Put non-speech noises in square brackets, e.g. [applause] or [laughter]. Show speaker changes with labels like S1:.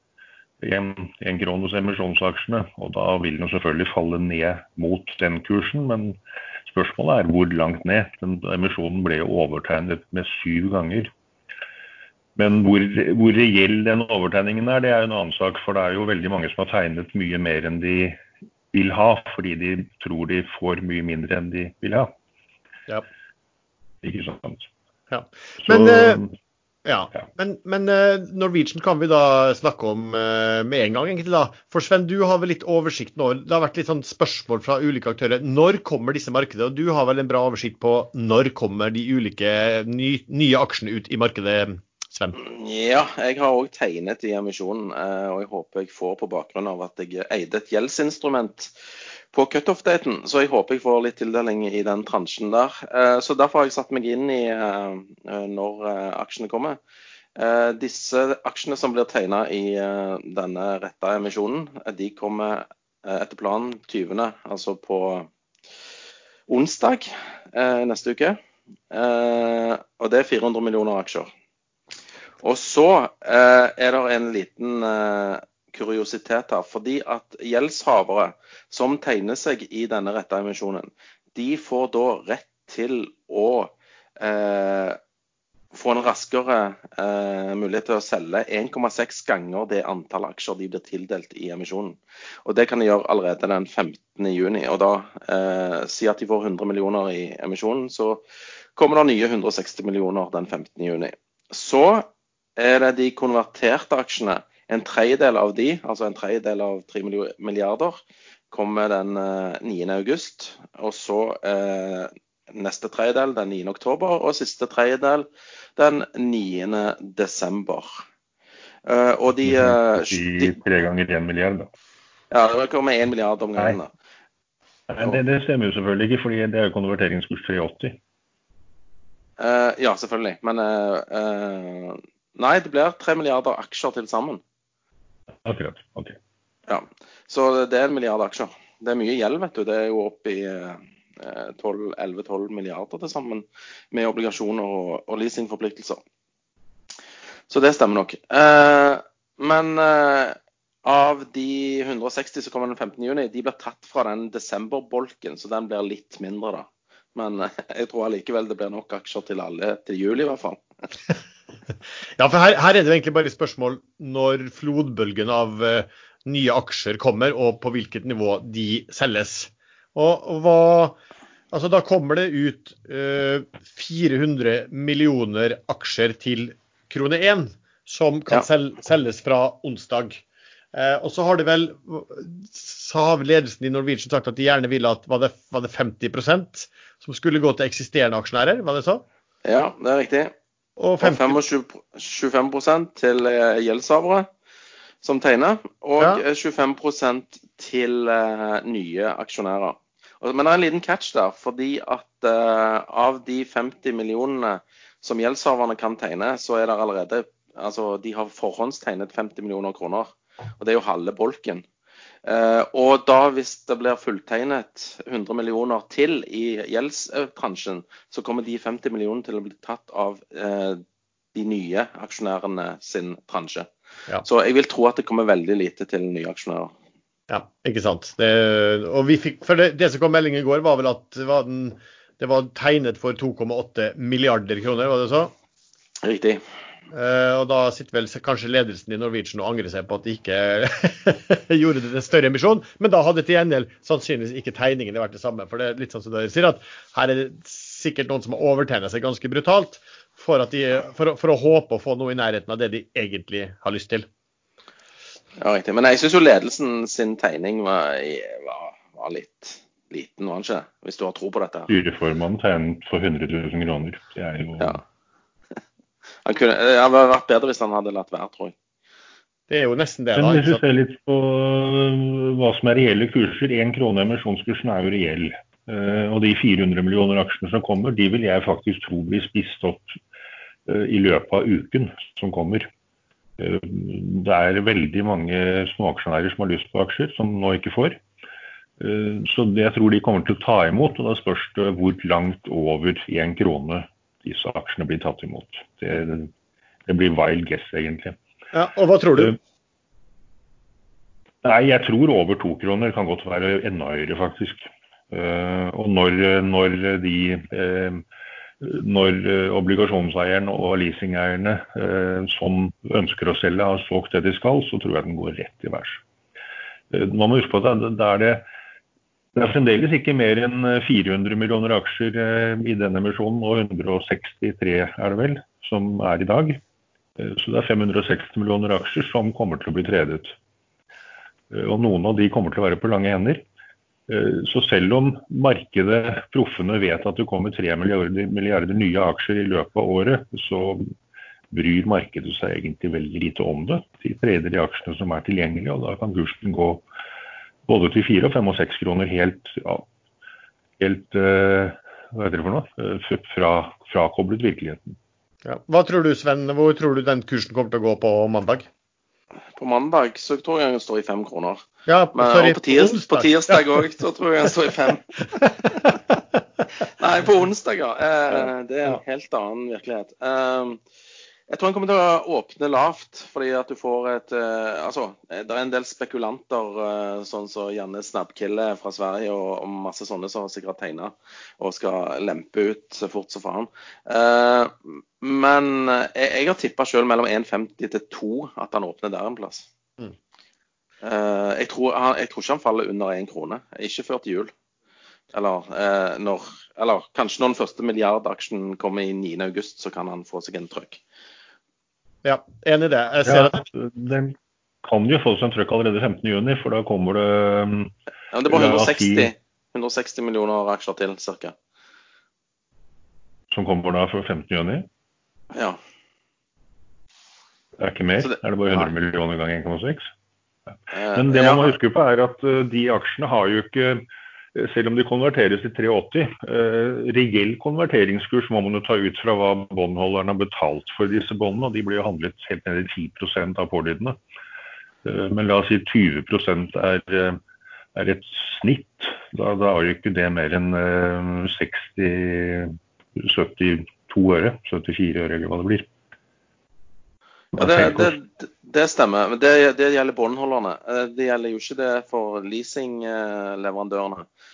S1: en, en kron hos emisjonsaksjene, og da vil den selvfølgelig falle ned mot den kursen. Men spørsmålet er hvor langt ned. Den emisjonen ble overtegnet med syv ganger. Men hvor, hvor reell den overtegningen er, det er en annen sak. For det er jo veldig mange som har tegnet mye mer enn de vil ha, fordi de tror de får mye mindre enn de vil ha.
S2: Ja.
S1: Ikke sant.
S2: Ja.
S1: Så,
S2: Men, eh, Ja,
S1: Ja.
S2: men, men eh, Norwegian kan vi da snakke om eh, med en gang, egentlig da. For Sven, du har vel litt oversikt nå. Det har vært litt sånn spørsmål fra ulike aktører. Når kommer disse markedene? Og du har vel en bra oversikt på når kommer de ulike ny, nye aksjene ut i markedet, Sven?
S3: Ja, jeg har òg tegnet i emisjonen, eh, og jeg håper jeg får på bakgrunn av at jeg eide et gjeldsinstrument på cutoff-daten. Så jeg håper jeg får litt tildeling i den transjen der. Eh, Så derfor har jeg satt meg inn i eh, når aksjene kommer. Disse aksjene som blir tegna i denne retta emisjonen, de kommer etter planen 20., altså på onsdag neste uke. Og det er 400 millioner aksjer. Og så eh, er det en liten eh, kuriositet her. Fordi at gjeldshavere som tegner seg i denne retta emisjonen, de får da rett til å eh, få en raskere eh, mulighet til å selge 1,6 ganger det antall aksjer de blir tildelt i emisjonen. Og Det kan de gjøre allerede den 15. juni. Og da eh, Si at de får 100 millioner i emisjonen, så kommer det nye 160 millioner den 15. juni. Så er det de konverterte aksjene. En tredjedel av de, altså en tredjedel av 3 milliarder, kommer den eh, 9. august. Og så eh, neste tredjedel den 9. oktober, og siste tredjedel den 9. desember. Uh, og de, uh,
S1: de Tre ganger én milliard, da.
S3: Ja, det kommer én milliard om gangen. da.
S1: Nei, det, det, stemmer jo selvfølgelig ikke, fordi det er jo konverteringskurs 380.
S3: Uh, ja, selvfølgelig. Men nei, det blir tre milliarder aksjer til sammen.
S1: Akkurat. ok.
S3: Ja, Så det er en milliard aksjer. Det er mye gjeld, vet du. Det er jo opp i 11-12 milliarder til sammen med obligasjoner og, og leasingforpliktelser. Så det stemmer nok. Eh, men eh, av de 160 som kommer den 15. juni, de blir tatt fra den desemberbolken, så den blir litt mindre, da. Men eh, jeg tror allikevel det blir nok aksjer til alle til juli, i hvert fall. [laughs] [laughs]
S2: ja, for her, her, er det egentlig bare spørsmål når flodbølgen av uh, nye aksjer kommer, og på hvilket nivå de selges. Og, og hva Altså, da kommer det ut uh, 400 millioner aksjer til krone 1 som kan ja. sel selges fra onsdag. Uh, og så har det vel sa ledelsen i Norwegian sagt at de gjerne ville at var det, var det 50% som skulle gå til eksisterende aksjonærer, var det så?
S3: Ja, det er riktig. Og, 50... og 25 til eh, gjeldshavere som tegner, og ja. 25 eh, til uh, nye aksjonærer. Men det er en liten catch der, fordi at av de 50 millionene som gjeldshaverne kan tegne, så er det allerede Altså, de har forhåndstegnet 50 millioner kroner. Og det er jo halve bolken. Eh, og da, hvis det blir fulltegnet 100 millioner til i gjeldstransjen, så kommer de 50 millionene til å bli tatt av eh, de nye aksjonærene sin transje. Ja. Så jeg vil tro at det kommer veldig lite til nye aksjonærer.
S2: Ja, ikke sant. Det, og vi fikk, for det, det som kom melding i går, var vel at var den det var tegnet for 2,8 milliarder kroner, var det så?
S3: Riktig.
S2: Uh, og da sitter vel kanskje ledelsen i Norwegian og angrer seg på at de ikke [laughs] gjorde det til større emisjon. Men da hadde til gjengjeld sannsynligvis ikke tegningene vært det samme. For det er litt sånn som dere sier, at her er det sikkert noen som har overtegna seg ganske brutalt for, de, for, for, å håpe å få noe i nærheten av det de egentlig har lyst til.
S3: Ja, riktig. Men jeg syns jo ledelsen sin tegning var, var, var litt liten, var den ikke? Hvis du har tro på dette.
S1: Styreformannen tegnet for 100 000 kroner. Det er jo ja.
S3: Han kunne, det hadde vært bedre hvis han hadde latt være, tror jeg.
S2: Det er jo nesten det.
S1: Men hvis du ser litt på øh, hva som er reelle kurser, én krone emisjonskursen er jo reell. Øh, og de 400 millioner aksjene som kommer, de vil jeg faktisk tro blir spist opp i løpet av uken som kommer. Det er veldig mange småaksjonærer som har lyst på aksjer, som nå ikke får. Eh, så det jeg tror de kommer til å ta imot, og da spørs det hvor langt over én krone disse aksjene blir tatt imot. Det, det, blir wild guess, egentlig.
S2: Ja, og hva tror du? Eh,
S1: nei, jeg tror over to kroner kan godt være enda høyere, faktisk. Eh, og når, når de når obligasjonseieren og leasingeierne som ønsker å selge, har solgt det de skal, så tror jeg den går rett i værs. Man må huske på at det er det det er fremdeles ikke mer enn 400 eh, millioner aksjer eh, i denne emisjonen, og 163 er det vel, som er i dag. Eh, så det er 560 millioner aksjer som kommer til å bli tredet. Og noen av de kommer til å være på lange hender. Så selv om markedet, proffene, vet at det kommer 3 milliarder, milliarder nye aksjer i løpet av året, så bryr markedet seg egentlig veldig lite om det. De trader de aksjene som er tilgjengelige, og da kan kursen gå både til fire og fem og seks kroner helt, ja, helt uh, hva heter det for noe, uh, fra, frakoblet virkeligheten.
S2: Ja. Hva tror du Sven, hvor tror du den kursen kommer til å gå på mandag?
S3: På mandag så tror jeg den står i fem kroner.
S2: Ja,
S3: Men, sorry, på, tirs, på tirsdag òg ja. så tror jeg den står i fem. [laughs] Nei, på onsdag, ja. Eh, det er en helt annen virkelighet. Eh, jeg tror han kommer til å åpne lavt, fordi at du får et uh, Altså, det er en del spekulanter, uh, sånn som så Janne Snabbkille fra Sverige og, og, masse sånne som sikkert tegna og skal lempe ut så fort som faen. Uh, men jeg, jeg har tippa sjøl mellom 1,50 til 2 at han åpner der en plass. Mm. Jeg tror, jeg, tror, ikke han faller under én krone. Ikke før til jul. Eller, når, eller kanskje når den første milliardaksjen kommer i 9.8, så kan han få seg en trøkk.
S2: Ja, enig i det. Jeg ser ja, at
S1: Den kan jo få seg en trøkk allerede 15.6, for da kommer det
S3: ja, Det er bare 160, 160 millioner aksjer til, ca.
S1: Som kommer da for 15.6?
S3: Ja.
S1: Det er ikke mer? Det, er det bare 100 millioner ganger 1,6? Men det man må huske på er at de aksjene har jo ikke selv om de konverteres til 380, eh, reell konverteringskurs må man jo ta ut fra hva båndholderen har betalt for disse båndene, og de blir jo handlet helt ned i 10 av pålydene. Eh, men la oss si 20 er, eh, er et snitt. Da, da er jo ikke det mer enn 60 72 øre, 74 øre eller hva det blir.
S3: Ja, det, det, det, stemmer. men det, det gjelder båndholderne. Det gjelder jo ikke det for leasingleverandørene.